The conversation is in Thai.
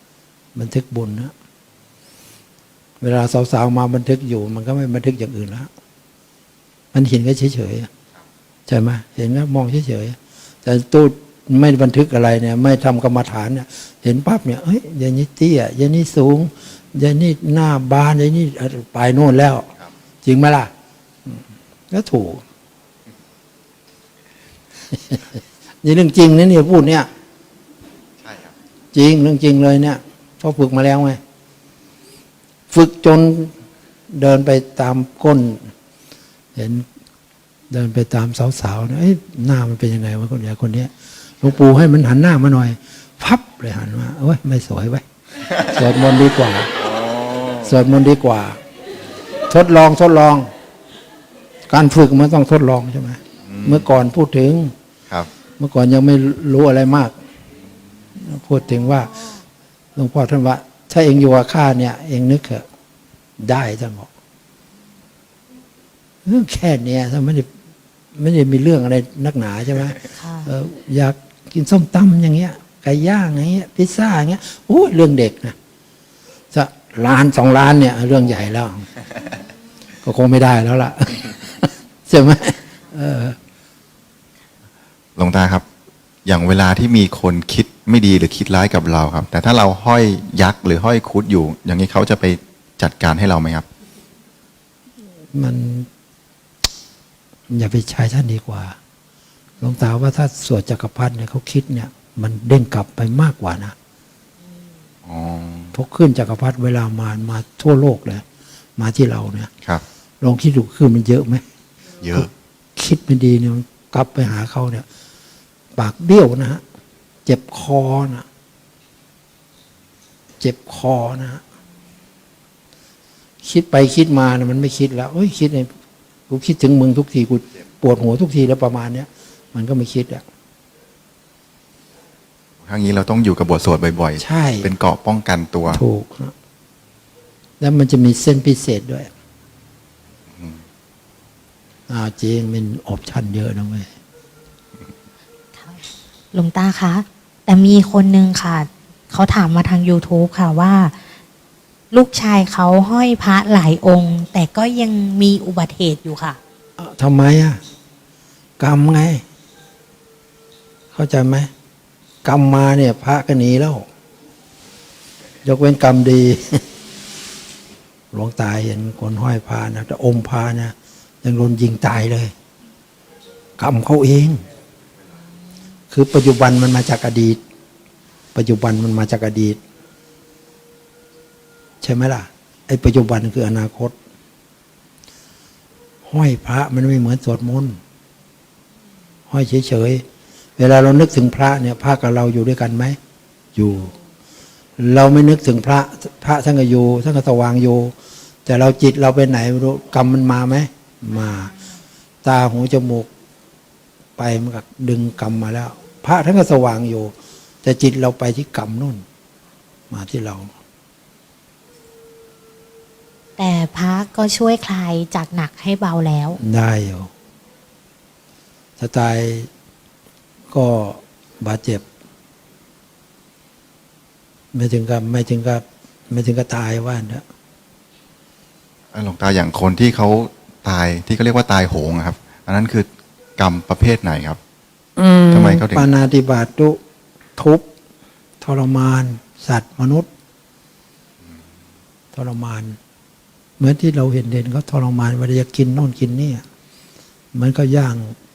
บันทึกบุญนะเวลาสาวๆมาบันทึกอยู่ มันก็ไม่บันทึกอย่างอื่นแล้วมันเห็นก็เฉยๆใช่ไหมเห็นก็มองเฉยๆแต่ตู้ไม่บันทึกอะไรเนี่ย ไม่ทำกรรมฐานเนี่ย เห็นปั๊บเนี่ยเฮ้ยยานี้เตี้ยยานี้สูงยานี้หน้าบานยานี้ไปโน่นแล้ว จริงไหมล่ะก็ถูกนี่เรื่องจริงนะเนี่ยพูดเนี่ย จริงเรื่องจริงเลยเนี่ยเพราะฝึกมาแล้วไงฝึกจนเดินไปตามก้น เห็นเดินไปตามสาวๆนะเอ้ยหน้ามันเป็นยังไงวะคนเนี้ยคนเนี้ยหลวงปู่ให้มันหันหน้ามาหน่อย พับเลยหันมาโอ้ยไม่สวยไว้ยสวดมนต์ดีกว่าสวดมนต์ดีกว่า ทดลองทดลอง การฝึกมันต้องทดลองใช่ไหมเมื่อก่อนพูดถึงครับ เมื่อก่อนยังไม่รู้อะไรมาก พูดถึงว่าหลวงพ่อท่านว่า ถ้าเองอยู่กับข้าเนี่ย เองนึกเถอะได้ท่านบอกเรื่องแค่เนี้ยถ้าไม่ได้ไม่ได้มีเรื่องอะไรนักหนาใช่ไหมค่ะเอออยากกินส้มตำอย่างเงี้ยไก่ย่างอย่างเงี้ยพิซซ่าอย่างเงี้ยโอ้ยเรื่องเด็กนะจะล้านสองล้านเนี่ย เรื่องใหญ่แล้ว ก็คงไม่ได้แล้วล่ะใช่ไหมเออหลวงตาครับ อย่างเวลาที่มีคนคิด ไม่ดีหรือคิดร้ายกับเราครับ แต่ถ้าเราห้อยยักษ์หรือห้อยคุดอยู่ อย่างนี้เขาจะไปจัดการให้เราไหมครับ มันอย่าไปใช้ท่านดีกว่าหลวงตาว่าถ้าสวดจักรพรรดิเนี่ยเขาคิดเนี่ย มันเด้งกลับไปมากกว่านะอ๋อเพราะขึ้นจักรพรรดิเวลามามาทั่วโลกเลยมาที่เราเนี่ยครับลองคิดดูขึ้นมันเยอะไหมเยอะ คิดไม่ดีเนี่ยมันกลับไปหาเขาเนี่ย ปากเบี้ยวนะฮะ เจ็บคอนะเจ็บคอนะฮะคิดไปคิดมานะมันไม่คิดแล้วเอ้ยคิดไงกูคิดถึงมึงทุกทีกูปวดหัวทุกทีแล้วประมาณเนี้ยมันก็ไม่คิดอะครั้งนี้เราต้องอยู่กับบทสวดบ่อยใช่ เป็นเกราะป้องกันตัว ถูกฮะแล้วมันจะมีเส้นพิเศษด้วยอ่าจริงมันออปชั่นเยอะนะเว้ย หลวงตาคะ แต่มีคนหนึ่งค่ะ เขาถามมาทาง YouTube ค่ะว่า ลูกชายเขาห้อยพระหลายองค์ แต่ก็ยังมีอุบัติเหตุอยู่ค่ะทำไมอะ กรรมไง เข้าใจไหมกรรมมาเนี่ย พระก็หนีแล้ว ยกเว้นกรรมดี หลวงตาเห็นคนห้อยพานะแต่อมพานะยังโดนยิงตายเลย กรรมเขาเอง คือปัจจุบันมันมาจากอดีต ปัจจุบันมันมาจากอดีต ใช่ไหมล่ะ ไอ้ปัจจุบันคืออนาคต ห้อยพระมันไม่เหมือนสวดมนต์ห้อยเฉยๆ เวลาเรานึกถึงพระเนี่ยพระกับเราอยู่ด้วยกันไหม อยู่ เราไม่นึกถึงพระ พระท่านก็อยู่ท่านก็สว่างอยู่ แต่เราจิตเราไปไหนไม่รู้กรรมมันมาไหม มา ตาหูจมูกไปมันก็ดึงกรรมมาแล้ว พระท่านก็สว่างอยู่ แต่จิตเราไปที่กรรมนู่น มาที่เรา แต่พระก็ช่วยคลายจากหนักให้เบาแล้ว ได้อยู่ถ้าตายก็บาดเจ็บ ไม่ถึงกับไม่ถึงกับไม่ถึงกับตายว่าเนอะหลวงตาอย่างคนที่เขาตายที่เขาเรียกว่าตายโหงอะครับ อันนั้นคือกรรมประเภทไหนครับ ทำไมเขาถึงปานาติบาตุทุบทรมาน สัตว์มนุษย์ ทรมาน เหมือนที่เราเห็นเด่นเขาทรมานเวลาจะกินโน่นกินนี่อะเหมือนก็ย่าง